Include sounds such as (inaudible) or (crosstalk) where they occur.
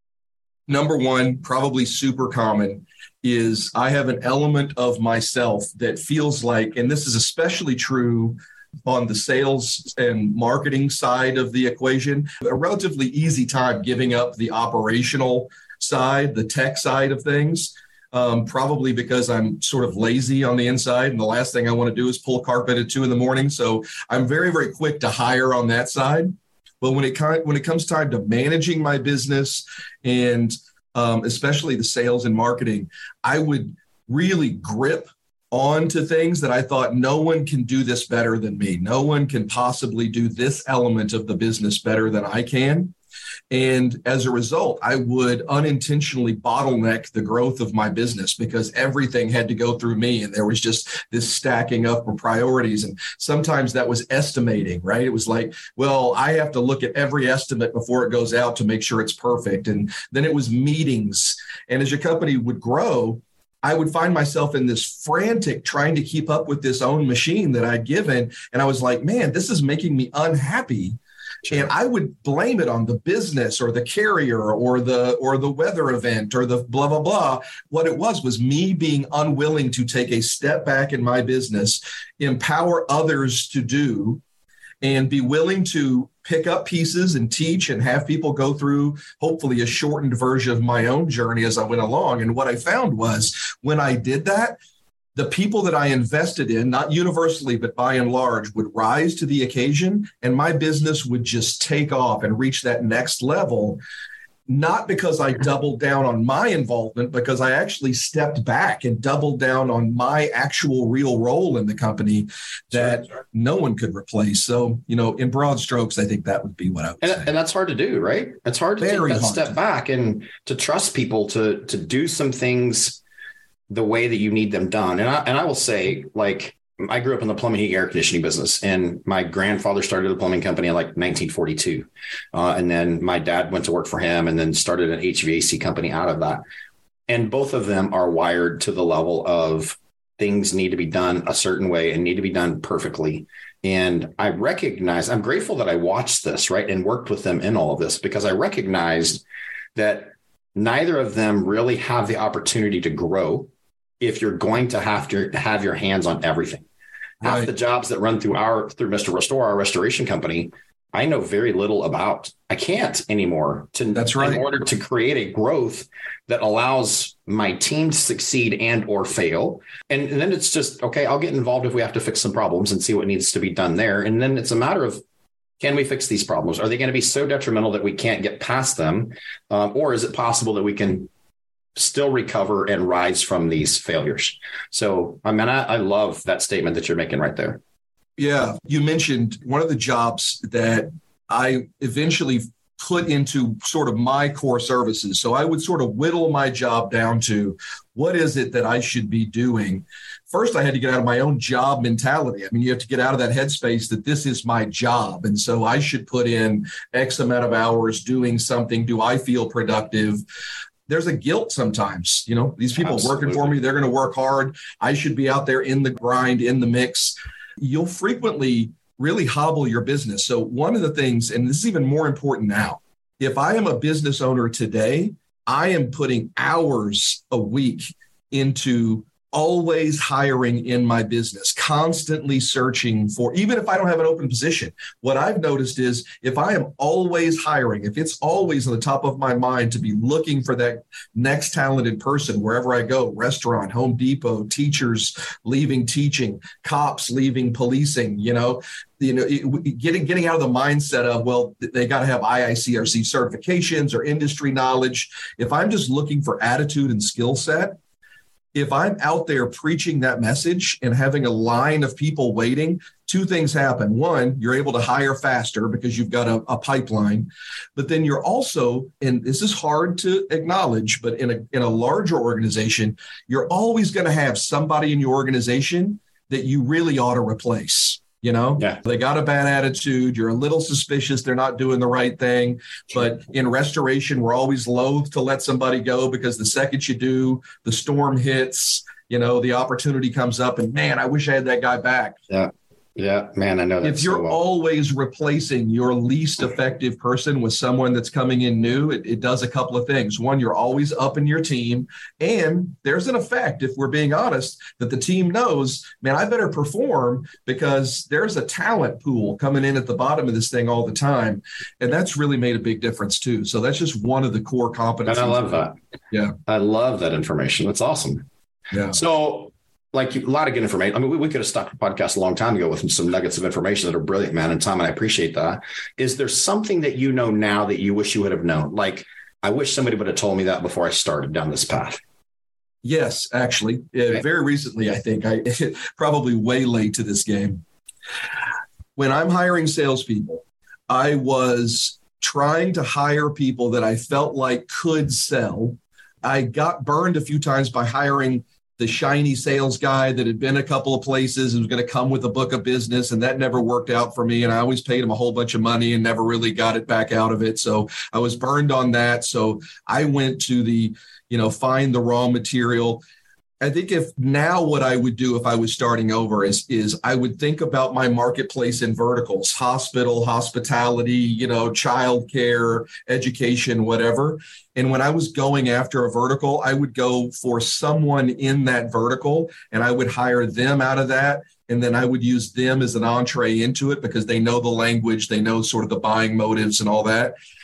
Number one, probably super common, is I have an element of myself that feels like, and this is especially true on the sales and marketing side of the equation, a relatively easy time giving up the operational side, the tech side of things. Um, probably because I'm sort of lazy on the inside, and the last thing I want to do is pull carpet at two in the morning. So I'm very, very quick to hire on that side. But when it when it comes time to managing my business and um, especially the sales and marketing, I would really grip on to things that I thought no one can do this better than me. No one can possibly do this element of the business better than I can. And as a result, I would unintentionally bottleneck the growth of my business because everything had to go through me. And there was just this stacking up of priorities. And sometimes that was estimating, right? It was like, well, I have to look at every estimate before it goes out to make sure it's perfect. And then it was meetings. And as your company would grow, I would find myself in this frantic trying to keep up with this own machine that I'd given. And I was like, man, this is making me unhappy Sure. And I would blame it on the business or the carrier or the or the weather event or the blah blah blah. What it was was me being unwilling to take a step back in my business, empower others to do, and be willing to pick up pieces and teach and have people go through hopefully a shortened version of my own journey as I went along. And what I found was when I did that, the people that I invested in, not universally, but by and large, would rise to the occasion and my business would just take off and reach that next level. Not because I (laughs) doubled down on my involvement, because I actually stepped back and doubled down on my actual real role in the company that sure. no one could replace. So, you know, in broad strokes, I think that would be what I would and, say. And that's hard to do, right? It's hard to Very take that step back and to trust people to to do some things the way that you need them done. And I, and I will say, like, I grew up in the plumbing, heating, air conditioning business, and my grandfather started a plumbing company in like 1942. Uh, and then my dad went to work for him and then started an HVAC company out of that. And both of them are wired to the level of things need to be done a certain way and need to be done perfectly. And I recognize, I'm grateful that I watched this, right, and worked with them in all of this because I recognized that neither of them really have the opportunity to grow if you're going to have to have your hands on everything. Half right. the jobs that run through our through Mr. Restore, our restoration company, I know very little about. I can't anymore to that's right. in order to create a growth that allows my team to succeed and or fail. And, and then it's just okay, I'll get involved if we have to fix some problems and see what needs to be done there. And then it's a matter of can we fix these problems? Are they going to be so detrimental that we can't get past them? Um, or is it possible that we can still recover and rise from these failures. So, I mean, I, I love that statement that you're making right there. Yeah. You mentioned one of the jobs that I eventually put into sort of my core services. So I would sort of whittle my job down to what is it that I should be doing? First, I had to get out of my own job mentality. I mean, you have to get out of that headspace that this is my job. And so I should put in X amount of hours doing something. Do I feel productive? There's a guilt sometimes. You know, these people Absolutely. working for me, they're going to work hard. I should be out there in the grind, in the mix. You'll frequently really hobble your business. So, one of the things, and this is even more important now, if I am a business owner today, I am putting hours a week into always hiring in my business, constantly searching for, even if I don't have an open position. What I've noticed is if I am always hiring, if it's always on the top of my mind to be looking for that next talented person wherever I go restaurant, Home Depot, teachers leaving teaching, cops leaving policing, you know, you know, getting getting out of the mindset of well, they got to have IICRC certifications or industry knowledge. If I'm just looking for attitude and skill set, if I'm out there preaching that message and having a line of people waiting, two things happen. One, you're able to hire faster because you've got a, a, pipeline, but then you're also, and this is hard to acknowledge, but in a in a larger organization, you're always going to have somebody in your organization that you really ought to replace. You know, yeah. they got a bad attitude. You're a little suspicious they're not doing the right thing. But in restoration, we're always loath to let somebody go because the second you do, the storm hits, you know, the opportunity comes up, and man, I wish I had that guy back. Yeah. Yeah, man, I know that. If you're so well. always replacing your least effective person with someone that's coming in new, it, it, does a couple of things. One, you're always up in your team. And there's an effect, if we're being honest, that the team knows, man, I better perform because there's a talent pool coming in at the bottom of this thing all the time. And that's really made a big difference too. So that's just one of the core competencies. And I love that. Yeah. I love that information. That's awesome. Yeah. So like a lot of good information. I mean, we, we could have stopped the podcast a long time ago with some nuggets of information that are brilliant, man. And Tom, and I appreciate that. Is there something that you know now that you wish you would have known? Like, I wish somebody would have told me that before I started down this path. Yes, actually, okay. very recently, I think I (laughs) probably way late to this game. When I'm hiring salespeople, I was trying to hire people that I felt like could sell. I got burned a few times by hiring the shiny sales guy that had been a couple of places and was going to come with a book of business and that never worked out for me and i always paid him a whole bunch of money and never really got it back out of it so i was burned on that so i went to the you know find the raw material I think if now what I would do if I was starting over is is I would think about my marketplace in verticals, hospital, hospitality, you know, childcare, education, whatever. And when I was going after a vertical, I would go for someone in that vertical and I would hire them out of that and then I would use them as an entree into it because they know the language, they know sort of the buying motives and all that.